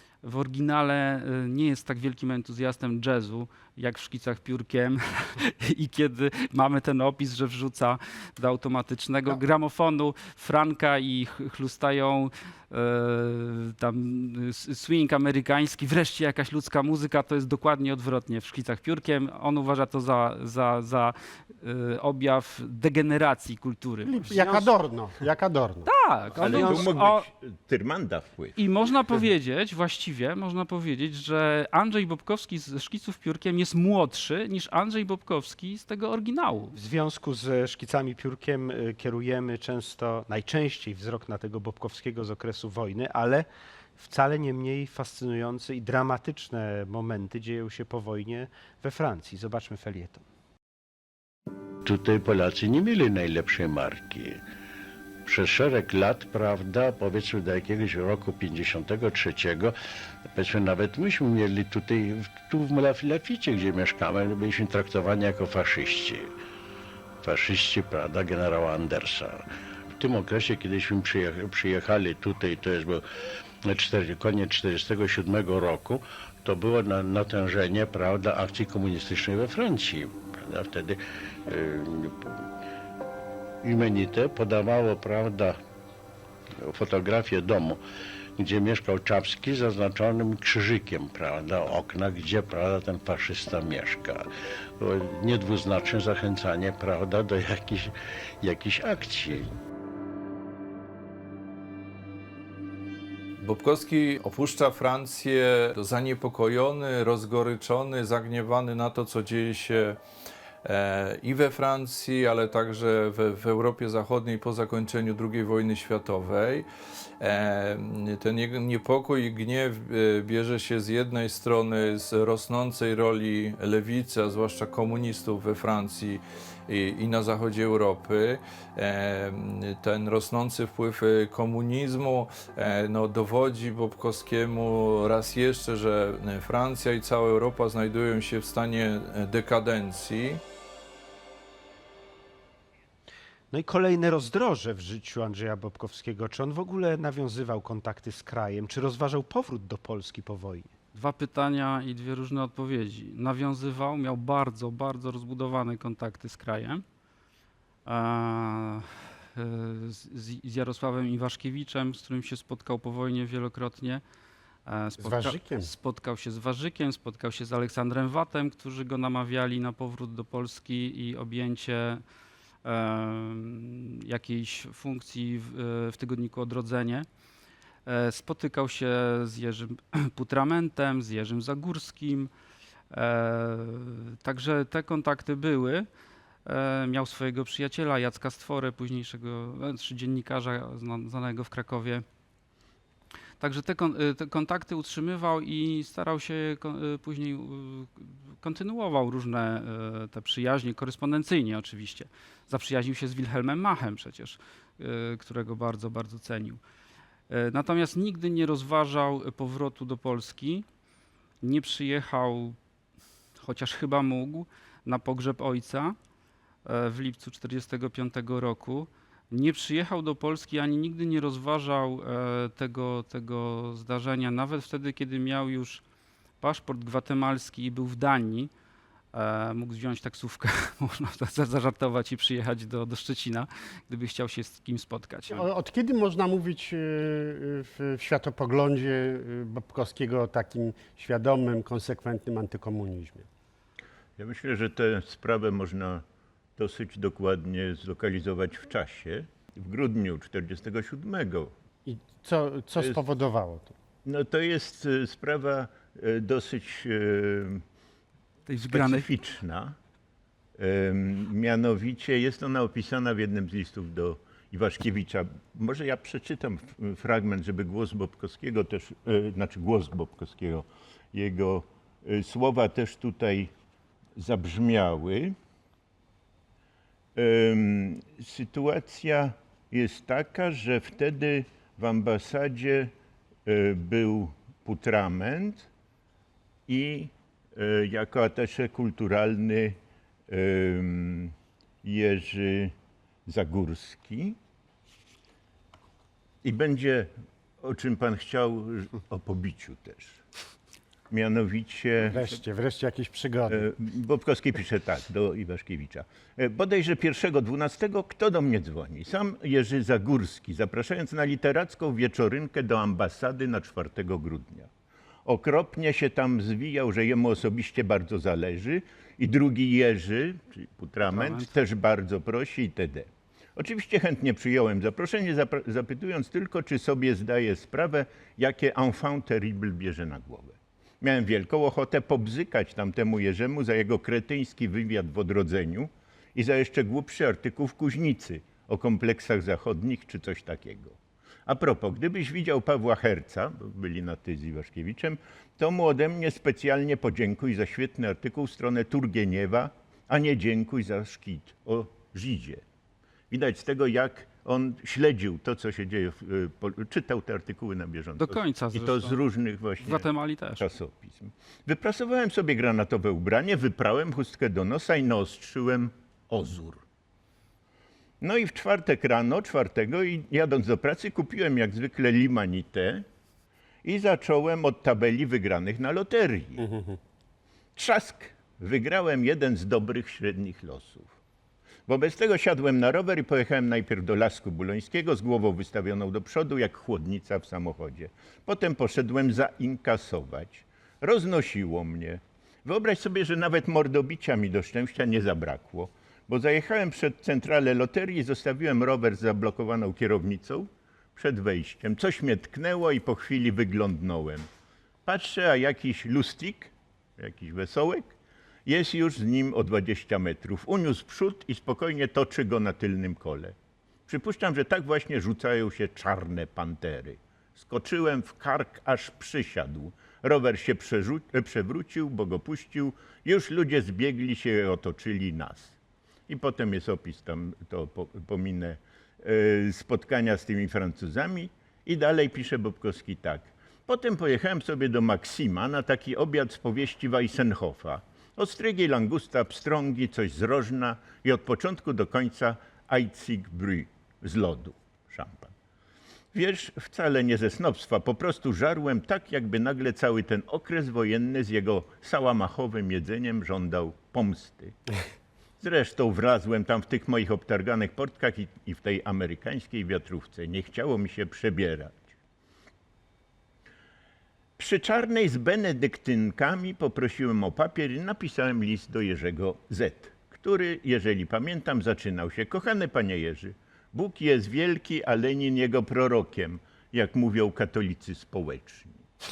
w oryginale y, nie jest tak wielkim entuzjastem jazzu, jak w szkicach piórkiem. I kiedy mamy ten opis, że wrzuca do automatycznego gramofonu Franka i ch- chlustają e, tam swing amerykański, wreszcie jakaś ludzka muzyka, to jest dokładnie odwrotnie w szkicach piórkiem. On uważa to za, za, za y, objaw degeneracji kultury. Jak Adorno, jak Adorno. Tak, on, Ale tu mógł o, być Tyrmanda wpływ. i można powiedzieć, właściwie można powiedzieć, że Andrzej Bobkowski z szkiców piórkiem jest młodszy niż Andrzej Bobkowski z tego oryginału. W związku ze szkicami piórkiem y, kierujemy często, najczęściej wzrok na tego Bobkowskiego z okresu wojny, ale wcale nie mniej fascynujące i dramatyczne momenty dzieją się po wojnie we Francji. Zobaczmy felieton. Tutaj Polacy nie mieli najlepszej marki. Przez szereg lat, prawda, powiedzmy do jakiegoś roku 53, powiedzmy nawet myśmy mieli tutaj, tu w Laficie, gdzie mieszkamy, byliśmy traktowani jako faszyści. Faszyści, prawda, generała Andersa. W tym okresie, kiedyśmy przyjecha- przyjechali tutaj, to jest był cztery- koniec 47 roku, to było na, natężenie, prawda, akcji komunistycznej we Francji. Prawda, wtedy y, imienite podawało, prawda, fotografię domu gdzie mieszkał Czapski, zaznaczonym krzyżykiem, prawda, okna, gdzie, prawda, ten faszysta mieszka. Niedwuznaczne zachęcanie, prawda, do jakichś, jakichś akcji. Bobkowski opuszcza Francję zaniepokojony, rozgoryczony, zagniewany na to, co dzieje się i we Francji, ale także w, w Europie Zachodniej po zakończeniu II wojny światowej. E, ten niepokój i gniew e, bierze się z jednej strony z rosnącej roli lewicy, a zwłaszcza komunistów we Francji i, i na zachodzie Europy. E, ten rosnący wpływ komunizmu no, dowodzi Bobkowskiemu raz jeszcze, że Francja i cała Europa znajdują się w stanie dekadencji. No i kolejne rozdroże w życiu Andrzeja Bobkowskiego. Czy on w ogóle nawiązywał kontakty z krajem? Czy rozważał powrót do Polski po wojnie? Dwa pytania i dwie różne odpowiedzi. Nawiązywał, miał bardzo, bardzo rozbudowane kontakty z krajem. E, e, Z, Jarosławem Iwaszkiewiczem, z którym się spotkał po wojnie wielokrotnie. E, Warzykiem. Spotkał się z Warzykiem, spotkał się z Aleksandrem Watem, którzy go namawiali na powrót do Polski i objęcie jakiejś funkcji w, w tygodniku Odrodzenie. E, Spotykał się z Jerzym Putramentem, z Jerzym Zagórskim. E, Także te kontakty były. E, Miał swojego przyjaciela Jacka Stworę, późniejszego e, czy dziennikarza zna- znanego w Krakowie. Także te, kon, e, te kontakty utrzymywał i starał się e, później e, kontynuował różne te przyjaźnie, korespondencyjnie oczywiście. Zaprzyjaźnił się z Wilhelmem Machem przecież, którego bardzo, bardzo cenił. Natomiast nigdy nie rozważał powrotu do Polski. Nie przyjechał, chociaż chyba mógł, na pogrzeb ojca w lipcu 1945 roku. Nie przyjechał do Polski ani nigdy nie rozważał e, tego, tego zdarzenia, nawet wtedy, kiedy miał już paszport gwatemalski i był w Danii. E, mógł wziąć taksówkę, można za- zażartować i przyjechać do, do Szczecina, gdyby chciał się z kim spotkać. Od kiedy można mówić y, w, światopoglądzie Bobkowskiego o takim świadomym, konsekwentnym antykomunizmie? Ja myślę, że tę sprawę można dosyć dokładnie zlokalizować w czasie. W grudniu 1947 I co, co jest- spowodowało to? No to jest e, sprawa e, dosyć e, specyficzna. Mianowicie jest ona opisana w jednym z listów do Iwaszkiewicza. Może ja przeczytam fragment, żeby głos Bobkowskiego też, e, znaczy głos Bobkowskiego, jego słowa też tutaj zabrzmiały. Sytuacja jest taka, że wtedy w ambasadzie e, był putrament i e, jako atasze kulturalny Jerzy Zagórski. I będzie, o czym pan chciał, o pobiciu też. Mianowicie... Wreszcie, wreszcie jakieś przygody. E, Bobkowski pisze tak do Iwaszkiewicza. E, Bodajże pierwszego, dwunastego, kto do mnie dzwoni? Sam Jerzy Zagórski, zapraszając na literacką wieczorynkę do ambasady na 4 grudnia. Okropnie się tam zwijał, że jemu osobiście bardzo zależy i drugi Jerzy, czyli Putrament, Putrament. też bardzo prosi itd. Oczywiście chętnie przyjąłem zaproszenie, zapra- zapytując tylko, czy sobie zdaje sprawę, jakie enfant terrible bierze na głowę. Miałem wielką ochotę pobzykać tamtemu Jerzemu za jego kretyński wywiad w odrodzeniu i za jeszcze głupszy artykuł w Kuźnicy o kompleksach zachodnich czy coś takiego. A propos, gdybyś widział Pawła Herca, bo byli na ty z Iwaszkiewiczem, to mu ode mnie specjalnie podziękuj za świetny artykuł w stronę Turgieniewa, a nie dziękuj za szkit o Żydzie. Widać z tego, jak on śledził to, co się dzieje, w, y, po- czytał te artykuły na bieżąco. Do końca I to zresztą. z różnych w właśnie Gwatemali też. czasopism. Wyprasowałem sobie granatowe ubranie, wyprałem chustkę do nosa i naostrzyłem ozór. No i w czwartek rano, czwartego, i jadąc do pracy, kupiłem jak zwykle limanitę i zacząłem od tabeli wygranych na loterii. Trzask! Wygrałem jeden z dobrych średnich losów. Wobec tego siadłem na rower i pojechałem najpierw do Lasku Bulońskiego z głową wystawioną do przodu, jak chłodnica w samochodzie. Potem poszedłem zainkasować. Roznosiło mnie. Wyobraź sobie, że nawet mordobicia mi do szczęścia nie zabrakło, bo zajechałem przed centralę loterii, zostawiłem rower z zablokowaną kierownicą przed wejściem. Coś mnie tknęło i po chwili wyglądnąłem. Patrzę, a jakiś lustik, jakiś wesołek, jest już z nim o 20 metrów. Uniósł przód i spokojnie toczy go na tylnym kole. Przypuszczam, że tak właśnie rzucają się czarne pantery. Skoczyłem w kark, aż przysiadł. Rower się przewrócił, bo go puścił. Już ludzie zbiegli się i otoczyli nas. I potem jest opis tam, to po, pominę, e, spotkania z tymi Francuzami. I dalej pisze Bobkowski tak. Potem pojechałem sobie do Maksima na taki obiad z powieści Weissenhoffa. Ostrygi, langusta, pstrągi, coś z rożna i od początku do końca Eizig Bry z lodu, szampan. Wiersz wcale nie ze snobstwa, po prostu żarłem tak, jakby nagle cały ten okres wojenny z jego sałamachowym jedzeniem żądał pomsty. Zresztą wlazłem tam w tych moich obtarganych portkach i, i w tej amerykańskiej wiatrówce. Nie chciało mi się przebierać. Przy czarnej z benedyktynkami poprosiłem o papier i napisałem list do Jerzego Z, który, jeżeli pamiętam, zaczynał się Kochany panie Jerzy, Bóg jest wielki, a Lenin jego prorokiem, jak mówią katolicy społeczni.